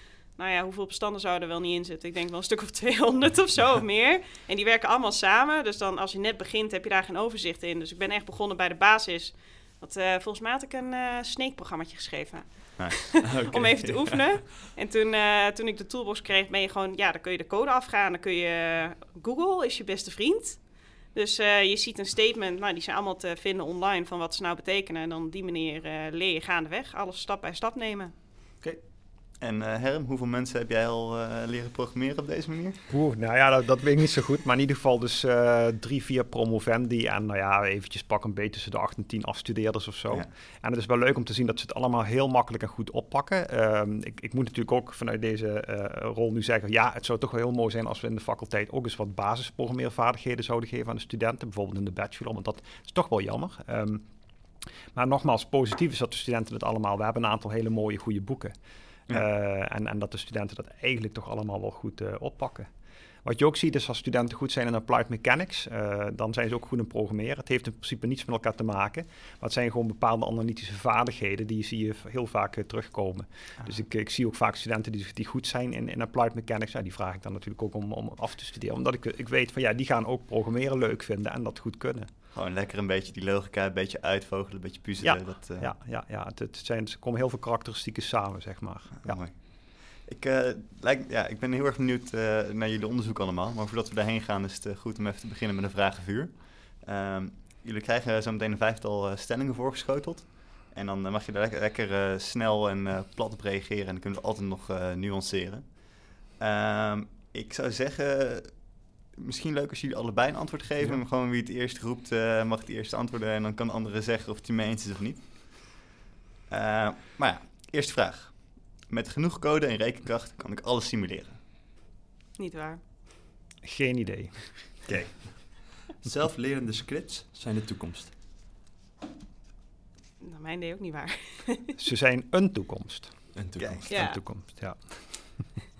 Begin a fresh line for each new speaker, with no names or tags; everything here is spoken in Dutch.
nou ja, hoeveel bestanden zouden er wel niet in zitten? Ik denk wel een stuk of 200 of zo of meer. En die werken allemaal samen. Dus dan als je net begint, heb je daar geen overzicht in. Dus ik ben echt begonnen bij de basis. Want eh, volgens mij had ik een eh Snake-programmaatje geschreven om even te oefenen. En toen, toen ik de toolbox kreeg, ben je gewoon, ja, dan kun je de code afgaan. Dan kun je, Google is je beste vriend. Dus eh, je ziet een statement, nou, die zijn allemaal te vinden online van wat ze nou betekenen. En dan op die manier eh, leer je gaandeweg alles stap bij stap nemen.
En eh, Herm, hoeveel mensen heb jij al eh, leren programmeren op deze manier?
Oeh, nou ja, dat, dat weet ik niet zo goed. Maar in ieder geval dus eh, drie, vier promovendi. En nou ja, eventjes pak een beetje tussen de acht en tien afstudeerders of zo.
Ja.
En het is wel leuk om te zien dat ze het allemaal heel makkelijk en goed oppakken. Ehm, ik, ik moet natuurlijk ook vanuit deze rol nu zeggen... ja, het zou toch wel heel mooi zijn als we in de faculteit... ook eens wat basisprogrammeervaardigheden zouden geven aan de studenten. Bijvoorbeeld in de bachelor, want dat is toch wel jammer. Ehm, maar nogmaals, positief is dat de studenten het allemaal... We hebben een aantal hele mooie, goede boeken.
Ja.
Eh, en, en dat de studenten dat eigenlijk toch allemaal wel goed eh, oppakken. Wat je ook ziet is als studenten goed zijn in applied mechanics, eh, dan zijn ze ook goed in programmeren. Het heeft in principe niets met elkaar te maken, maar het zijn gewoon bepaalde analytische vaardigheden die zie je heel vaak terugkomen. Dus ik, ik zie ook vaak studenten die, die goed zijn in, in applied mechanics, ja, die vraag ik dan natuurlijk ook om, om af te studeren, omdat ik, ik weet van ja, die gaan ook programmeren leuk vinden en dat goed kunnen.
Gewoon lekker een beetje die logica, een beetje uitvogelen, een beetje puzzelen.
Ja,
dat, eh,
Ja, ja, ja het, het zijn, er komen heel veel karakteristieken samen, zeg maar. Ja.
Mooi. Ik, eh, lijkt, ja, ik ben heel erg benieuwd eh, naar jullie onderzoek allemaal. Maar voordat we daarheen gaan is het goed om even te beginnen met een vragenvuur. Ehm, jullie krijgen zo meteen een vijftal stellingen voorgeschoteld. En dan mag je er lekker, lekker snel en plat op reageren. En dan kunnen we altijd nog nuanceren. Ehm, ik zou zeggen, misschien leuk als jullie allebei een antwoord geven.
Ja.
Maar gewoon wie het eerst roept, eh, mag het eerst antwoorden. En dan kan de andere zeggen of het mee eens is of niet. Eh, maar ja, eerste vraag. Met genoeg code en rekenkracht kan ik alles simuleren.
Niet waar.
Geen idee.
Oké.
Zelflerende scripts zijn de toekomst.
Nou, mijn idee ook niet waar.
Ze zijn een toekomst.
Een toekomst.
Ja.
Een toekomst, ja.